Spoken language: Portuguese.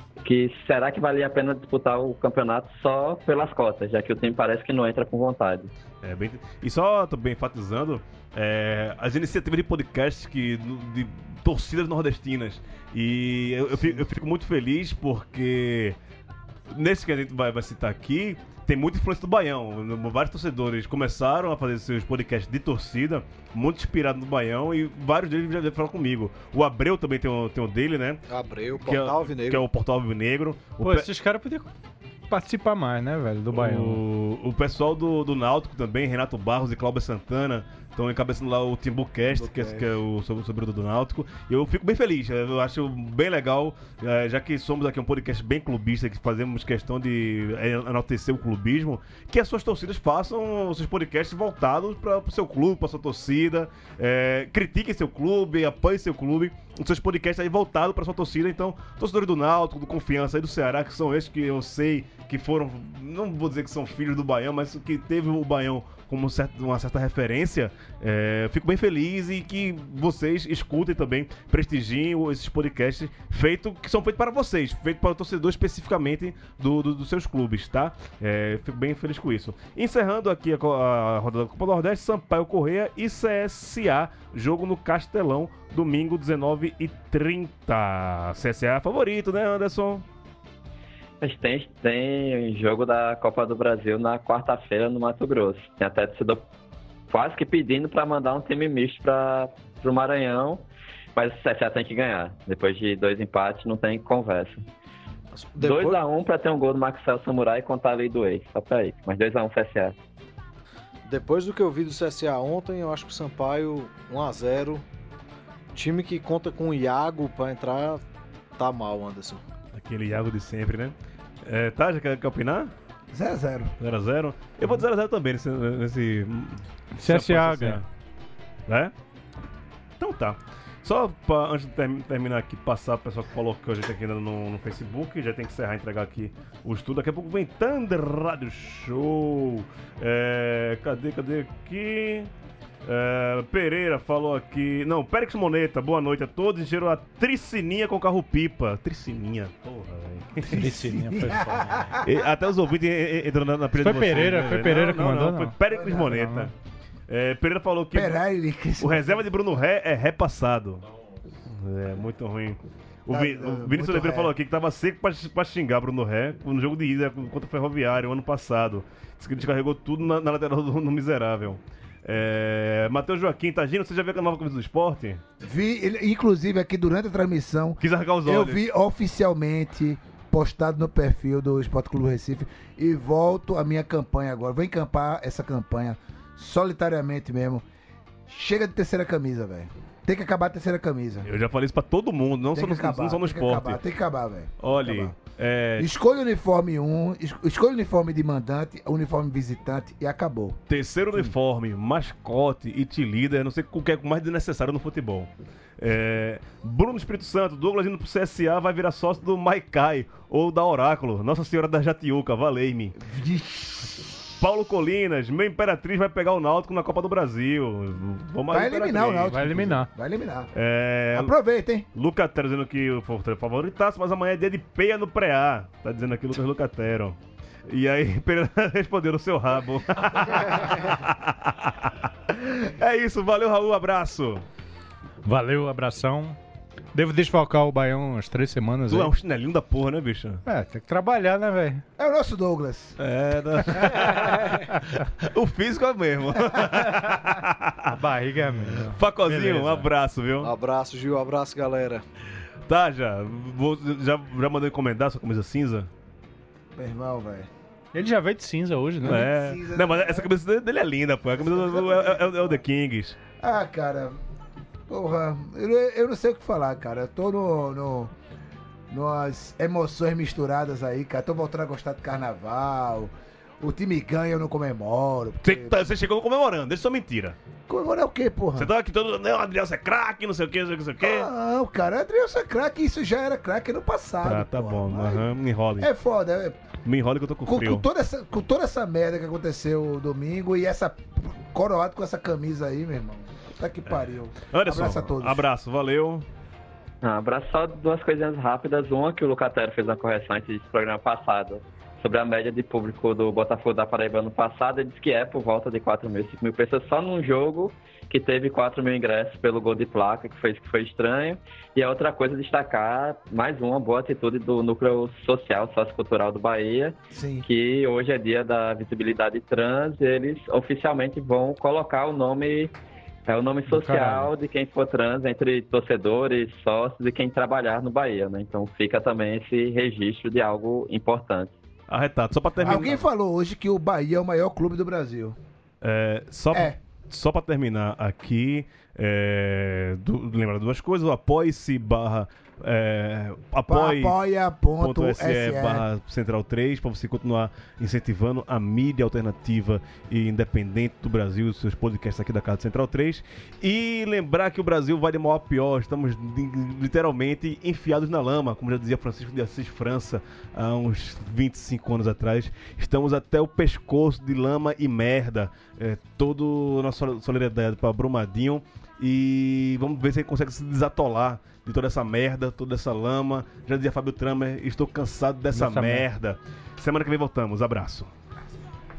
que será que valia a pena disputar o campeonato só pelas cotas, já que o time parece que não entra com vontade. É, bem... E só também enfatizando, é, as iniciativas de podcast que, de torcidas nordestinas. E eu, eu fico, eu fico muito feliz porque nesse que a gente vai, vai citar aqui, tem muita influência do Baião. Vários torcedores começaram a fazer seus podcasts de torcida, muito inspirado no Baião, e vários deles já vieram falar comigo. O Abreu também tem o, tem o dele, né? Abreu, Que é, Portal Alvinegro. que é o Portal Negro. O, Pô, pe- esses caras podiam participar mais, né, velho, do Baiano. o, o pessoal do, do Náutico também, Renato Barros e Cláudio Santana, Estão encabeçando lá o Timbucast, que, é- que é o sobre, sobre o do Náutico. E eu fico bem feliz, é, eu acho bem legal, eh, já que somos aqui um podcast bem clubista, que fazemos questão de eh, enaltecer o clubismo, que as suas torcidas façam os seus podcasts voltados para o seu clube, para sua torcida. eh, critiquem seu clube, apoiem seu clube. Os seus podcasts aí voltados para sua torcida. Então, torcedores do Náutico, do Confiança aí do Ceará, que são esses que eu sei que foram, não vou dizer que são filhos do Baião, mas que teve o Baião como um certo- uma certa referência, é, fico bem feliz e que vocês escutem também, prestigiem o- esses podcasts feito, que são feitos para vocês, feitos para o torcedor especificamente do, do- dos seus clubes, tá? É, fico bem feliz com isso. Encerrando aqui a, co- a rodada da Copa Nordeste, Sampaio Correia e CSA, jogo no Castelão, domingo 19h30. CSA favorito, né, Anderson? Mas tem, tem jogo da Copa do Brasil na quarta-feira no Mato Grosso. Tem até sido quase que pedindo para mandar um time misto para o Maranhão, mas o CSA tem que ganhar. Depois de dois empates, não tem conversa. 2x1 para ter um gol do Maxwell Samurai e contar a lei do ex. Só pra isso. Mas 2x1 CSA. Depois do que eu vi do CSA ontem, eu acho que o Sampaio 1x0. Time que conta com o Iago pra entrar, tá mal, Anderson. Aquele Iago de sempre, né? É, tá, já quer, quer opinar? 0x0. 0x0. Eu vou de 0x0 também nesse. nesse CSA nessa ganha. Né? Então tá. Só pra, antes de termi- terminar aqui, passar pro pessoal que falou que a gente aqui ainda no, no Facebook, já tem que encerrar e entregar aqui o estudo. Daqui a pouco vem Thunder Radio Show. É, cadê, cadê aqui? É, Pereira falou aqui. Não, Périx Moneta, boa noite a todos. Encheram a tricininha com carro-pipa. Tricininha, porra, velho. Tricininha, foi E Até os ouvintes en- en- entrando na, na pilha Foi de vocês, Pereira, né, foi velho? Pereira não, que não, mandou, Não, não. foi Péricles Moneta. É, Pereira falou que o reserva de Bruno Ré é repassado. É, muito ruim. O, Tá, Vi, tá, o Vinícius muito Oliveira ré. falou aqui que tava seco pra, pra xingar Bruno Ré no jogo de ida contra o Ferroviário ano passado. Diz que ele descarregou tudo na, na lateral do, do Miserável. É, Matheus Joaquim, Tagino, você já viu a nova camisa do esporte? Vi, ele- inclusive aqui durante a transmissão, Quis arrancar os eu olhos. vi oficialmente postado no perfil do Esporte Clube Recife e volto à minha campanha agora. Vou encampar essa campanha solitariamente mesmo. Chega de terceira camisa, velho. Tem que acabar a terceira camisa. Eu já falei isso pra todo mundo, não, Tem só que no, acabar, não só no tem que esporte. acabar, tem que acabar, velho. Olha, é, Escolha o uniforme 1, es- escolha o uniforme de mandante, o uniforme visitante e acabou. Terceiro uniforme, mascote e te líder, não sei o que é mais desnecessário no futebol. É, Bruno Espírito Santo, Douglas indo pro CSA, vai virar sócio do Maikai ou da Oráculo. Nossa Senhora da Jatiuca, valei-me. Paulo Colinas, meu Imperatriz vai pegar o Náutico na Copa do Brasil. Vamos Vai aí, eliminar o Imperatriz. Náutico. Vai eliminar. Vai eliminar. É, Aproveita, hein? Lucatero dizendo que o Fortaleza é favoritaço, mas amanhã é dia de peia no pré-A. Tá dizendo aqui o Lucas Lucatero. E aí, Pereira respondeu o seu rabo. é isso, valeu, Raul, abraço. Valeu, abração. Devo desfalcar o Baião umas três semanas. Tu é aí. um chinelinho da porra, né, bicho? É, tem que trabalhar, né, velho? É o nosso Douglas. É, né? o físico é mesmo. A barriga é mesmo. Pacozinho, um Beleza. abraço, viu? Um abraço, Gil. Um abraço, galera. Tá, já. Vou- já, já mandou encomendar sua camisa cinza? Meu irmão, velho. Ele já veio de cinza hoje, né? É. cinza, Não, mas essa camisa dele é linda, pô. A camisa do- é, é- é o The Kings. Ah, cara. Porra, eu, eu não sei o que falar, cara. Eu tô no, no, nas emoções misturadas aí, cara. Tô voltando a gostar de carnaval. O time ganha, eu não comemoro. Você, Porque... tá- você chegou comemorando, isso é mentira. Comemorar o quê, porra? Você tava aqui todo. Não, Adriano, você é craque, não sei o que, não sei o que, não sei o que. Não, cara, Adriano é craque, isso já era craque no passado. Tá, tá Ah, porra. bom, Mas aham, me enrole. É foda, é Me enrole que eu tô com com, com frio. toda essa, com toda essa merda que aconteceu domingo e essa coroado com essa camisa aí, meu irmão. Tá que pariu. É. Anderson, abraço a todos. Abraço, valeu. Ah, abraço só duas coisinhas rápidas. Uma que o Lucatero fez uma correção antes do programa passado sobre a média de público do Botafogo da Paraíba ano passado. Ele disse que é por volta de 4 mil, 5 mil pessoas só num jogo que teve 4 mil ingressos pelo gol de placa, que foi isso que foi estranho. E a outra coisa, destacar mais uma boa atitude do núcleo social, sociocultural do Bahia, Sim. que hoje é dia da visibilidade trans, eles oficialmente vão colocar o nome é o nome social caralho. de quem for trans entre torcedores, sócios e quem trabalhar no Bahia, né? Então fica também esse registro de algo importante. Arretado, só pra terminar. Alguém falou hoje que o Bahia é o maior clube do Brasil. É, só, É. só pra terminar aqui, é, du- lembrar duas coisas, o apoie-se barra é, apoie- Apoia.se. .se barra Central 3 para você continuar incentivando a mídia alternativa e independente do Brasil, os seus podcasts aqui da Casa Central 3. E lembrar que o Brasil vai de mal a pior, estamos li- literalmente enfiados na lama, como já dizia Francisco de Assis França há uns 25 anos atrás. Estamos até o pescoço de lama e merda. É, toda a nossa solidariedade para Brumadinho. E vamos ver se ele consegue se desatolar de toda essa merda, toda essa lama. Já dizia Fábio Tramer, estou cansado dessa Dessa merda. merda. Semana que vem voltamos. Abraço.